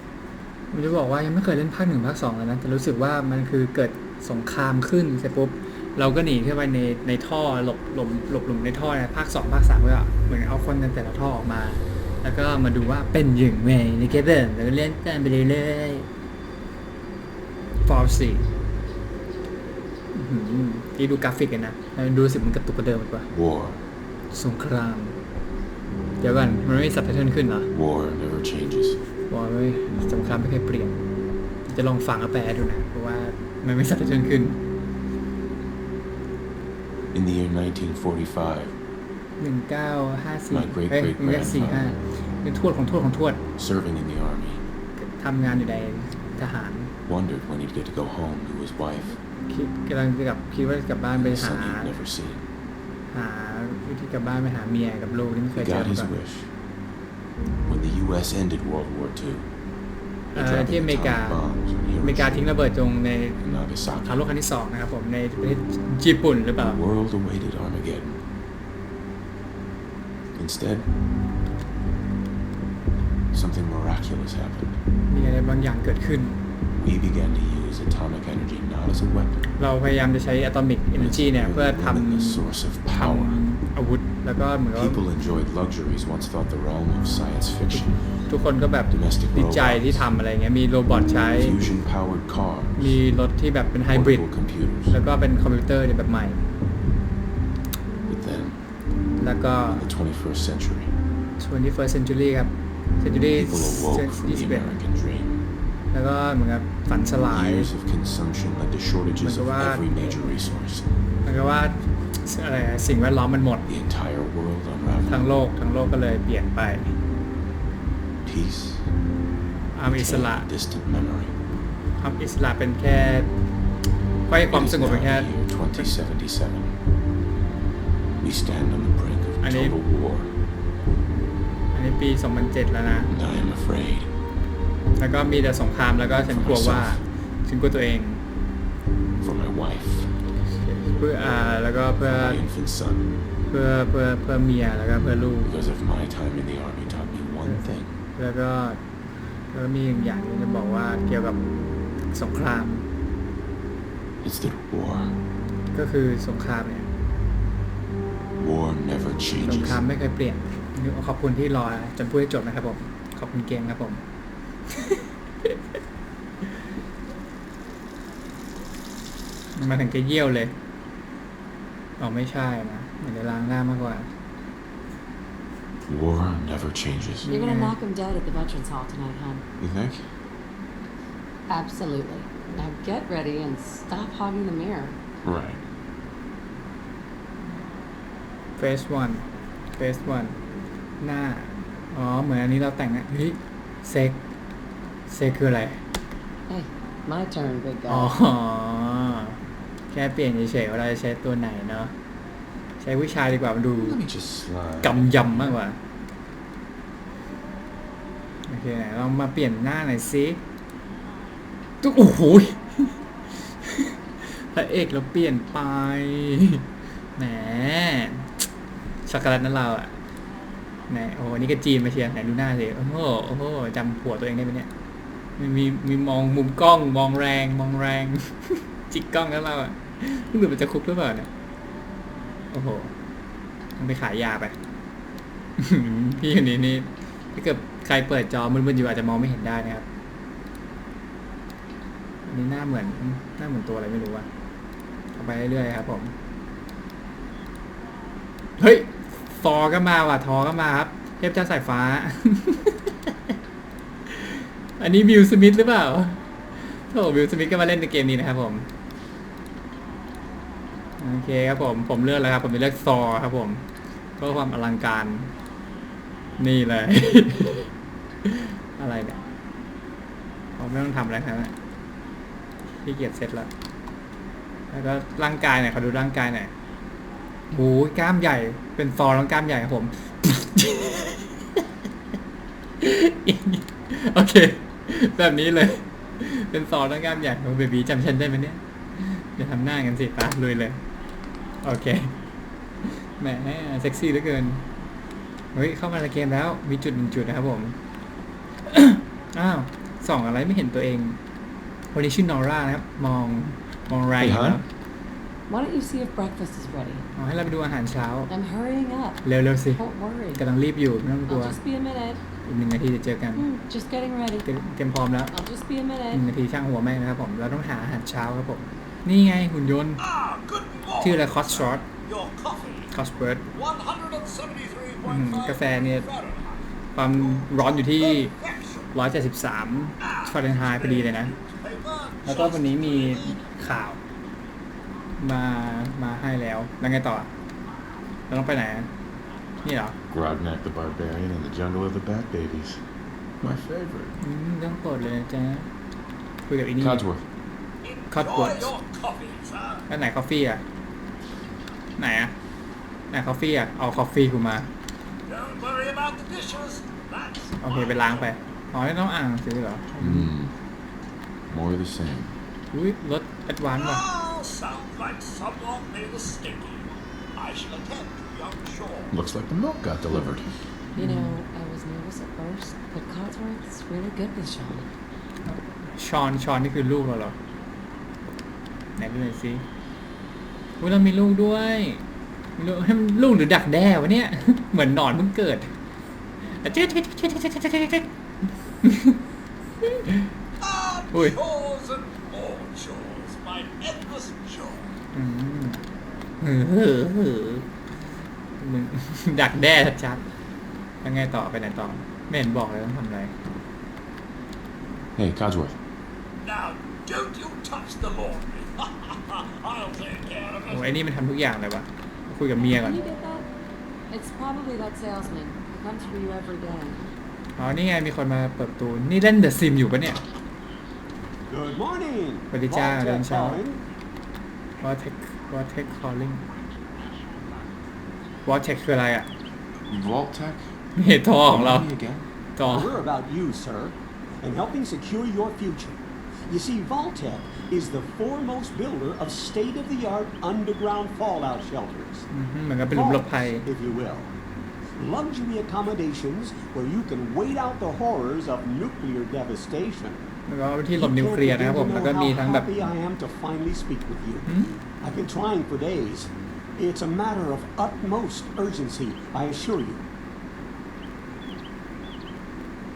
ผมจะบอกว่ายังไม่เคยเล่นภาคหนึ่งภาคสองเลยนะแต่รู้สึกว่ามันคือเกิดสงครามขึ้นเสร็จปุ๊บ เราก็หนีเข้าไปในในท่อหลบหลบหลบหลุมในท่อนะภาคสองภาคสามก็เหมือนเอาคนในแต่ละท่อออกมา แล้วก็มาดูว่าเป็นยังไงในเกมเดิมแล้วก็เล่นกันไปเรื่อยๆฟอร์สี่ที่ดูกราฟิกกันนะแล้วดูรู้สึกมันกระตุกกระเดิมกว่า War. สงคราม เดี๋ยวก่อนมันไม่มีสับไตเทิลขึ้นเหรอ War never changes. บอกเลยสงครามไม่เคยเปลี่ยน จะลองฟังแล้วแปลดูนะ เพราะว่ามันไม่สับไตเทิลขึ้น in the year 1945. My great great serving in the army, wondered when he'd get to go home to his wife he'd never seen. He got his wish. When the U.S. ended World War II, ที่อเมริกา atomic bombs on อเมริกาทิ้งระเบิดตรงใน Hiroshima and สงคราม Nagasaki, โลกครั้งที่สองนะครับผมในประเทศญี่ปุ่นหรือเปล่า the world awaited Armageddon. Instead, something miraculous happened. มีอะไรบางอย่างเกิดขึ้น We began to use atomic energy not as a weapon, เราพยายามจะใช้อะตอมิกเอเน but as จี a เนี่ยเพื่อ very ทำ limitless source of ท power. ำอาวุธ แล้วก็เหมือนกับว่า People enjoyed luxuries once thought the realm of science fiction. ทุกคนก็แบบ Domestic ดีใจ robots ที่ทำอะไรเงี้ยมีโรบอทใช้ Fusion powered cars, มีรถที่แบบเป็นไฮบริด portable computers. แล้วก็เป็นคอมพิวเตอร์ในแบบใหม่ But then, แล้วก็ in the 21st century, 21st century ครับ century people awoke from the 21 American dream. แล้วก็เหมือนกับฝันสลาย Years of consumption led to shortages of Magawa- every major resource. เหมือนกับว่า อะไรสิ่งแวดล้อมมันหมด The entire world ทั้ง unraveled. โลกทั้งโลกก็เลยเปลี่ยนไป Peace ความอิส became ระ a distant memory. ความอิสระเป็นแค่ไว้ความ It is สงบเป็น now แค่ the year 2077. We stand on the brink of I need- total war, อันนี้ปี 2007 แล้วนะ and I am afraid แล้วก็มีแต่สงครามแล้วก็ฉันกลัวว่า ฉันกลัวตัวเอง for my wife, เพื่ออ่าแล้วก็เพื่อ my infant son. เพื่อเพื่อเพื่อเมียแล้วก็เพื่อลูก Because of my time in the army taught me one thing. แล้วก็แล้วก็มีอีกอย่างที่จะบอกว่าเกี่ยวกับสงคราม It's that war, ก็คือสงครามเนี่ย war never สง changes. ครามไม่เคยเปลี่ยนขอบคุณที่รอจนพูดให้จบนะครับผม ขอบคุณเกมครับผม มาถึงจะเยี่ยวเลย เอาไม่ใช่นะเดี๋ยวล้างหน้ามากกว่า War never changes. You're gonna knock him dead at the Veterans Hall tonight, hon. You think? Absolutely. Now get ready and stop hogging the mirror. Right. Phase one Phase one หน้า อ๋อ เหมือนอันนี้เราแต่งนะเฮ้ยเซ็ก เซ็กคืออะไร Hey, my turn, big guy. Oh. ค่เปลี่ยนเฉยๆว่าเราจะใช้ตัวไหนเนาะใช้ผู้ชายดีกว่ามันดู Let me just slide. กำยำมากกว่า โอเคไหนลองมาเปลี่ยนหน้าหน่อยสิตุ๊กโอ้โหย พระเอกเราเปลี่ยนไปแหมช็อกโกแลตนั่นเราอะไหนโอ้โหนี่ก็จีนมาเชียร์ไหนดูหน้าสิโอ้โหโอ้โหจำผัวตัวเองได้ไหมเนี่ยมีมีมีมองมุมกล้องมองแรงมองแรง จิกกล้องแล้วเราอะ รู้สึกมันจะคุกหรือเปล่าเนี่ย โอ้โหมันไปขายยาไป พี่คนนี้นี่ถ้าเกิดใครเปิดจอมืดๆอยู่อาจจะมองไม่เห็นได้นะครับอันนี้หน้าเหมือนหน้าเหมือนตัวอะไรไม่รู้อะเอาไปเรื่อยๆครับผม เฮ้ยฟอก็มาว่ะทอก็มาครับ เทพเจ้าสายฟ้า อันนี้วิลสมิธหรือเปล่าโอ้วิลสมิธก็มาเล่นในเกมนี้นะครับผม โอเคครับผมผมเลือกแล้วครับ ผมจะเลือกซอครับผมเพื่อความอลังการ นี่เลย อะไรเนี่ยผมไม่ต้องทำอะไรทั้งนั้นอะขี้เกียจเสร็จแล้ว แล้วก็ร่างกายหน่อยเขาดูร่างกายหน่อยโอ้ยกล้ามใหญ่ เป็นซอแล้วกล้ามใหญ่ครับผม โอเค แบบนี้เลย เป็นซอแล้วกล้ามใหญ่โอ้เบบีจำฉันได้ไหมเนี่ยอย่าทำหน้ากันสิตาลุยเลย โอเค แหมเซ็กซี่เหลือเกิน เฮ้ย เข้ามาในเกมแล้ว มีจุดหนึ่งจุดนะครับผม อ้าวส่องอะไรไม่เห็นตัวเอง วันนี้ชื่อนอร่านะครับ มอง มองไร Hey, อยู่ hon. แล้ว Why don't you see if breakfast is ready? อ๋อให้เราไปดูอาหารเช้า I'm hurrying up. เร็วๆสิ Don't worry. กำลังรีบอยู่ไม่ต้องกลัว I'll just be a minute. อีกหนึ่งนาทีจะเจอกัน Hmm, just getting ready. เตรียมเตรียมพร้อมแล้ว I'll just be a หนึ่ง minute. นาทีช่างหัวแม่นะครับผม เราต้องหาอาหารเช้าครับผม นี่ไงหุ่นยนต์ Ah, good morning. ชื่ออะไรคอสชอต Your coffee. คอสเบิร์ด173.5กาแฟเนี่ย Fahrenheit. ความร้อนอยู่ที่ Perfection. 173ฟาเรนไฮต์พอดีเลยนะ Paper. แล้วก็วันนี้มีข่าว มามาให้แล้ว แล้วไงต่อเราต้องไปไหนอะนี่เหรอ Grognak the Barbarian and the Jungle of the Bat Babies. My favorite. อืมต้องเปิดเลยนะจ๊ะคุยกับอีนี่ Codsworth. Cut Enjoy what? your coffee, sir. แล้วไหนคอฟฟี่อะ ไหนอะ ไหนคอฟฟี่อะ เอาคอฟฟี่กูมา Don't worry about the dishes. That's โอเคไปล้างไป อ๋อไม่ต้องอ่านหนังสือเหรอ Mmm. More of the same. อุ้ยรถแอดวานซ์ว่ะ Oh, sounds like someone made a sticky. I shall attend to young Shaw. Looks like the milk got delivered. You know, I was nervous at first, but Codsworth's really good with Sean. ชอนชอนนี่คือลูกเราเหรอ ไหนดูหน่อยสิเรามีลูกด้วยมีลูกใลูกหรือดักแด้วะเนี่ย เหมือนหนอนเพิ่งเกิดเจ๊เจ๊เจ๊เจ๊เจ๊เจ๊เจ๊อุ้ยมึงดักแด้ชัดๆยังไงต่อไปไหนต่อ ไม่เห็นบอกเลยต้องทำอะไร Hey, Codsworth. Now, don't you touch the laundry. I'll take care of โอ้ it. ไอ้นี่มันทำทุกอย่างเลยวะคุยกับเมียก่อน Can you get that? It's probably that salesman who comes for you every day. อ๋อ นี่ไง มีคนมาเปิดประตู นี่เล่นเดอะซิมอยู่ปะเนี่ย Good morning. สวัสดีจ้า Vault เดิน Tech เช้า calling. วอเทควอเทคคอลลิ่งวอเทคคืออะไรอะ Vault Tech? เหตุทอของเรา Me again? จอ We're about you, sir, and helping secure your future. You see, Vaultec is the foremost builder of state-of-the-art underground fallout shelters. Vaults, if you will. Luxury accommodations where you can wait out the horrors of nuclear devastation. แล้วก็ที่หลบนิวเคลียร์นะครับผม แล้วก็ happy I am to finally speak with you. I've been trying for days. It's a matter of utmost urgency, I assure you.